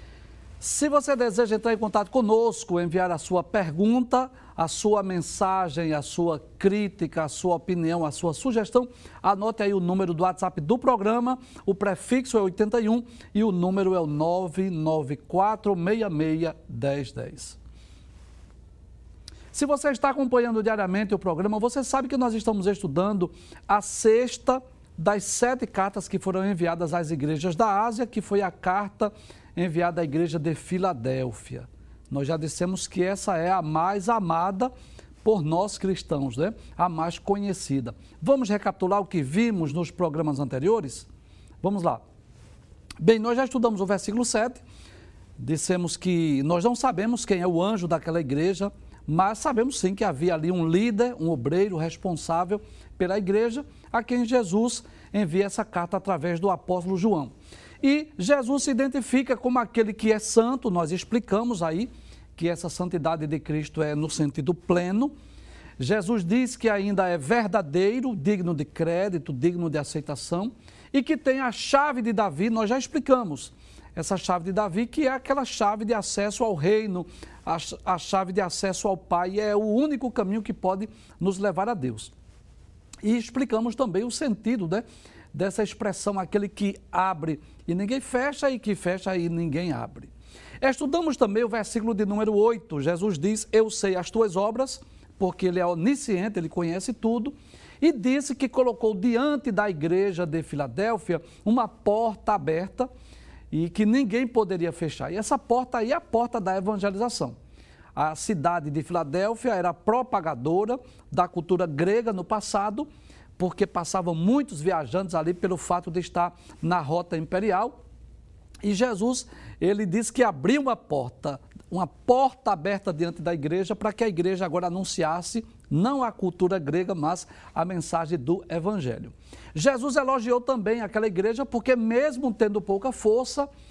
Se você deseja entrar em contato conosco, enviar a sua pergunta, a sua mensagem, a sua crítica, a sua opinião, a sua sugestão, anote aí o número do WhatsApp do programa, o prefixo é 81 e o número é o 994661010. Se você está acompanhando diariamente o programa, você sabe que nós estamos estudando a sexta das sete cartas que foram enviadas às igrejas da Ásia, que foi a carta enviada à igreja de Filadélfia. Nós já dissemos que essa é a mais amada por nós cristãos, né? A mais conhecida. Vamos recapitular o que vimos nos programas anteriores? Vamos lá. Bem, nós já estudamos o versículo 7. Dissemos que nós não sabemos quem é o anjo daquela igreja, mas sabemos sim que havia ali um líder, um obreiro responsável pela igreja, a quem Jesus envia essa carta através do apóstolo João. E Jesus se identifica como aquele que é santo, nós explicamos aí que essa santidade de Cristo é no sentido pleno. Jesus diz que ainda é verdadeiro, digno de crédito, digno de aceitação e que tem a chave de Davi, nós já explicamos. Essa chave de Davi, que é aquela chave de acesso ao reino, a, chave de acesso ao Pai, é o único caminho que pode nos levar a Deus. E explicamos também o sentido né, dessa expressão, aquele que abre e ninguém fecha, e que fecha e ninguém abre. Estudamos também o versículo de número 8. Jesus diz: Eu sei as tuas obras, porque ele é onisciente, ele conhece tudo. E disse que colocou diante da igreja de Filadélfia uma porta aberta e que ninguém poderia fechar. E essa porta aí é a porta da evangelização. A cidade de Filadélfia era propagadora da cultura grega no passado porque passavam muitos viajantes ali pelo fato de estar na rota imperial. E Jesus, ele disse que abriu uma porta, uma porta aberta diante da igreja para que a igreja agora anunciasse não a cultura grega, mas a mensagem do evangelho. Jesus elogiou também aquela igreja porque mesmo tendo pouca força,